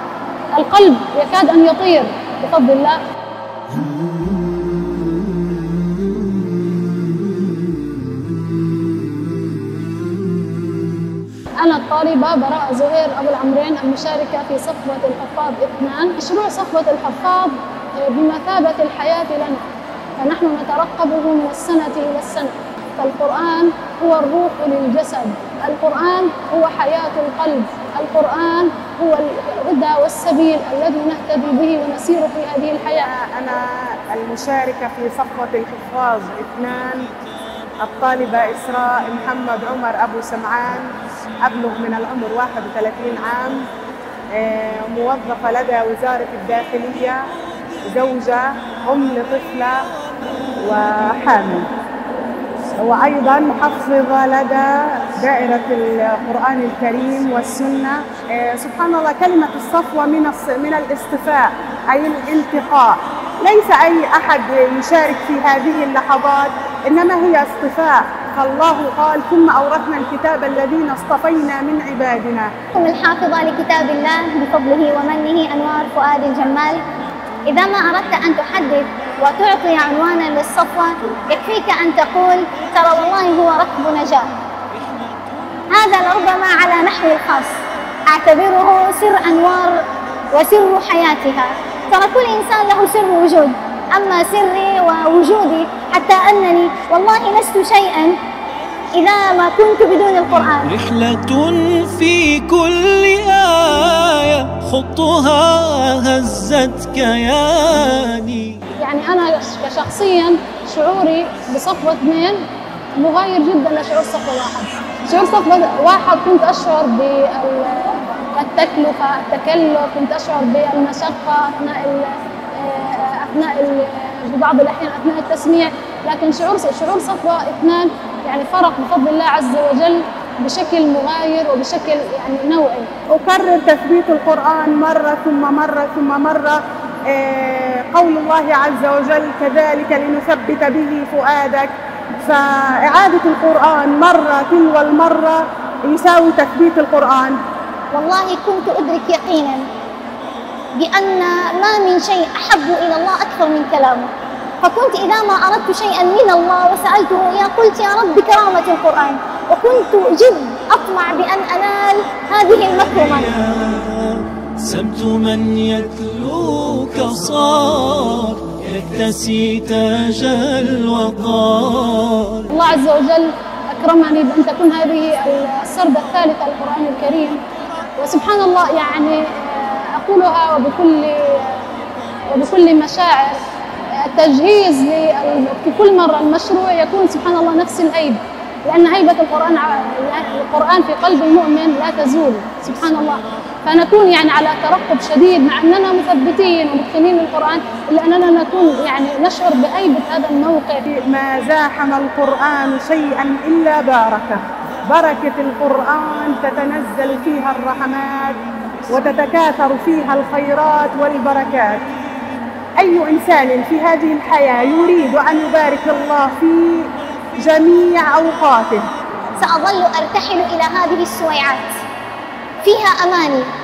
القلب يكاد أن يطير بفضل الله. أنا الطالبة براءة زهير أبو العمرين المشاركة في صفوة الحفاظ اثنان. مشروع صفوة الحفاظ بمثابة الحياة لنا. فنحن نترقبه من السنة إلى السنة فالقرآن هو الروح للجسد. القرآن هو حياة القلب. القرآن هو الهدى والسبيل الذي نهتدي به ونسير في هذه الحياة. أنا المشاركة في صفوة الحفاظ إثنان الطالبة إسراء محمد عمر أبو سمعان أبلغ من العمر 31 عام آه، موظفة لدى وزارة الداخلية زوجة أم لطفلة وحامل. وأيضا محفظة لدى دائرة القرآن الكريم والسنة. آه، سبحان الله كلمة الصفوة من من الاصطفاء أي الانتقاء ليس أي أحد يشارك في هذه اللحظات إنما هي اصطفاء فالله قال ثم أورثنا الكتاب الذين اصطفينا من عبادنا. أم الحافظة لكتاب الله بفضله ومنه أنوار فؤاد الجمال. إذا ما أردت أن تحدث وتعطي عنوانا للصفوة يكفيك أن تقول ترى والله هو ركب نجاة. هذا لربما على نحو الخاص. أعتبره سر أنوار وسر حياتها. ترى كل إنسان له سر وجود. أما سري ووجودي حتى أنني والله لست شيئا إذا ما كنت بدون القرآن. رحلة في كل آية خطها هزت كياني يعني أنا كشخصيا شعوري بصفوة اثنين مغاير جدا لشعور صفوة واحد. شعور صفوة واحد كنت أشعر بالتكلفة التكلف كنت أشعر بالمشقة أثناء ال أثناء ال ببعض الأحيان أثناء التسميع. لكن شعور شعور صفوة إثنان يعني فرق بفضل الله عز وجل بشكل مغاير وبشكل يعني نوعي. أكرر تثبيت القرآن مرة ثم مرة ثم مرة آه، قول الله عز وجل كذلك لنثبت به فؤادك. فإعادة القرآن مرة تلو المرة يساوي تثبيت القرآن. والله كنت أدرك يقينا بأن ما من شيء أحب إلى الله أكثر من كلامه. فكنت إذا ما أردت شيئا من الله وسألته إياه قلت يا رب كرامة القرآن. وكنت جد أطمع بأن أنال هذه المكرمة. سمت من يتلوك صار يكتسي تاج الوقار الله عز وجل أكرمني بأن تكون هذه السردة الثالثة للقرآن الكريم. وسبحان الله يعني أقولها وبكل وبكل مشاعر. التجهيز في كل مرة المشروع يكون سبحان الله نفس الهيبة لأن هيبة القرآن القرآن في قلب المؤمن لا تزول. سبحان الله. فنكون يعني على ترقب شديد مع أننا مثبتين ومتقنين للقرآن إلا أننا نكون يعني نشعر بهيبة هذا الموقف. ما زاحم القرآن شيئا إلا باركة. بركة القرآن تتنزل فيها الرحمات وتتكاثر فيها الخيرات والبركات. أي إنسان في هذه الحياة يريد أن يبارك الله في جميع أوقاته؟ سأظل أرتحل إلى هذه السويعات. فيها أماني